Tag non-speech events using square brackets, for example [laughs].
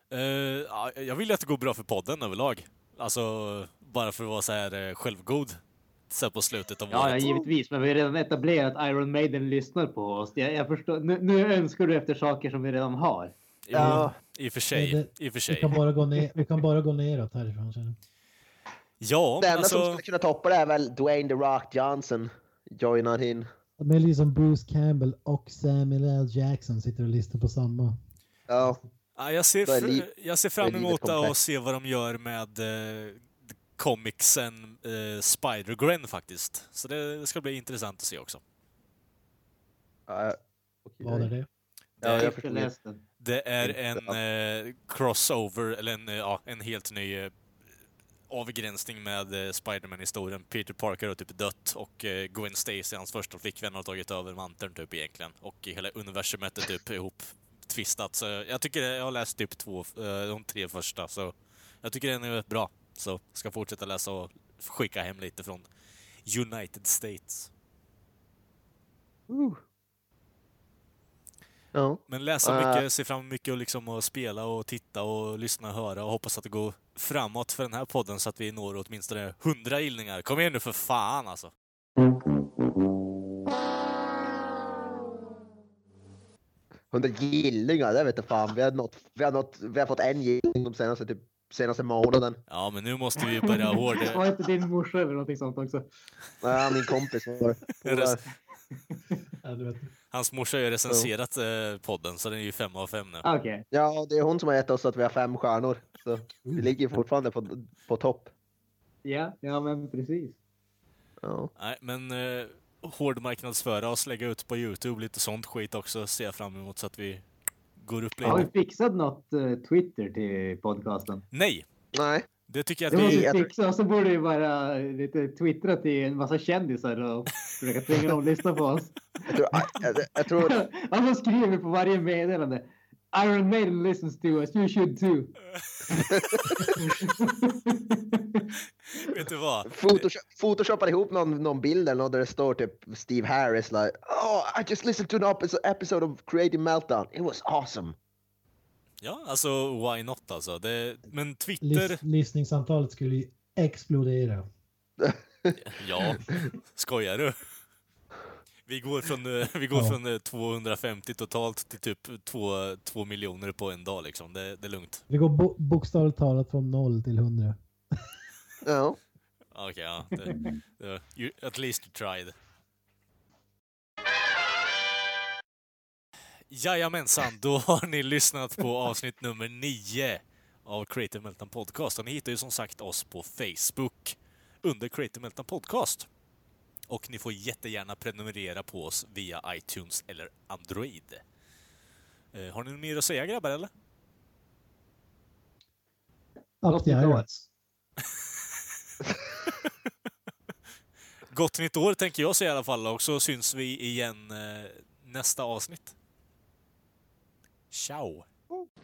Eh, ja, jag vill ju att det går bra för podden överlag. Alltså, bara för att vara så här eh, självgod. Så här på slutet av Ja, ja, året. givetvis. Men vi har redan etablerat att Iron Maiden lyssnar på oss. Jag, jag förstår. Nu, nu önskar du efter saker som vi redan har. Jo, Ja. I och för sig. Det- I och för Vi sig. kan bara gå, ner, vi kan bara gå neråt härifrån. känner jag. Ja, Det men enda som alltså... skulle kunna toppa det är väl Dwayne The Rock Johnson joinar in. De är liksom Bruce Campbell och Samuel L. Jackson sitter och lyssnar på samma. Ja, Ja, jag, ser Då är fr- liv- jag ser då fram är livet emot det och komplext. se vad de gör med eh, comicsen eh, Spider-Gwen faktiskt. Så det ska bli intressant att se också. ja, Vad är det? Ja, jag Jag förstår. läst den. Det är en Intressant. eh, crossover, eller en, eh, ja, en helt ny eh, avgränsning med eh, Spiderman-historien. Peter Parker har typ dött och eh, Gwen Stacy, hans första flickvän, har tagit över manteln typ egentligen. Och i hela universumet är typ ihop twistat. Så jag tycker jag har läst typ två, eh, de tre första, så jag tycker den är rätt bra. Så ska fortsätta läsa och skicka hem lite från United States. Ja. Men läsa Ah. mycket, se fram emot mycket och liksom att spela och titta och lyssna och höra och hoppas att det går framåt för den här podden så att vi når åtminstone 100 gillningar. Kom igen nu för fan alltså! Hundra gillningar, det vet jag fan. Vi har, nått, vi, har nått, vi har fått en gillning de senaste, typ, senaste månaden. Ja, men nu måste vi börja hårdare. Var inte din morsa eller någonting sånt också? Ja, min kompis var Res- Ja, du vet. Hans morsa har ju recenserat eh, podden så den är ju fem av fem nu. Ah, Okej. Ja, det är hon som har gett oss att vi har fem stjärnor. Så vi ligger fortfarande på, på topp. Ja, ja, men precis. Ja. Nej, men eh, hårdmarknadsföra oss, lägga ut på Youtube, lite sånt skit också ser jag fram emot så att vi går upp Har vi lite. fixat något eh, Twitter till podcasten? Nej! Nej. Det tycker jag Det att vi... måste jag vi tror- fixa och så borde vi bara lite twittra till en massa kändisar och försöka tvinga dem att lyssna på [laughs] oss. Jag tror... Jag, jag, jag tror Alltså skriver vi på varje meddelande. Iron Maiden listens to us, you should too. [laughs] Vet du vad? Photoshop, photoshoppar ihop någon, någon bild eller något där det står typ Steve Harris like Oh I just listened to an episode, episode of Creative Meltdown. It was awesome. Ja, alltså why not alltså. Det... Men Twitter, Lys- lyssningsantalet skulle ju explodera. [laughs] ja, skojar du? Vi går från, eh, vi går Ja. från eh, 250 totalt till typ 2, 2 miljoner på en dag liksom. Det, det är lugnt. Vi går bo- bokstavligt talat från 0 till 100. Ja. Okej, ja. Det, det, you, at least you tried. Jajamensan, då har ni lyssnat på avsnitt nummer 9 av Creative Meltdown Podcast. Och ni hittar ju som sagt oss på Facebook under Creative Meltdown Podcast. Och ni får jättegärna prenumerera på oss via iTunes eller Android. Eh, har ni något mer att säga grabbar eller? Up the Irons. Gott nytt år tänker jag säga i alla fall och så syns vi igen eh, nästa avsnitt. Ciao!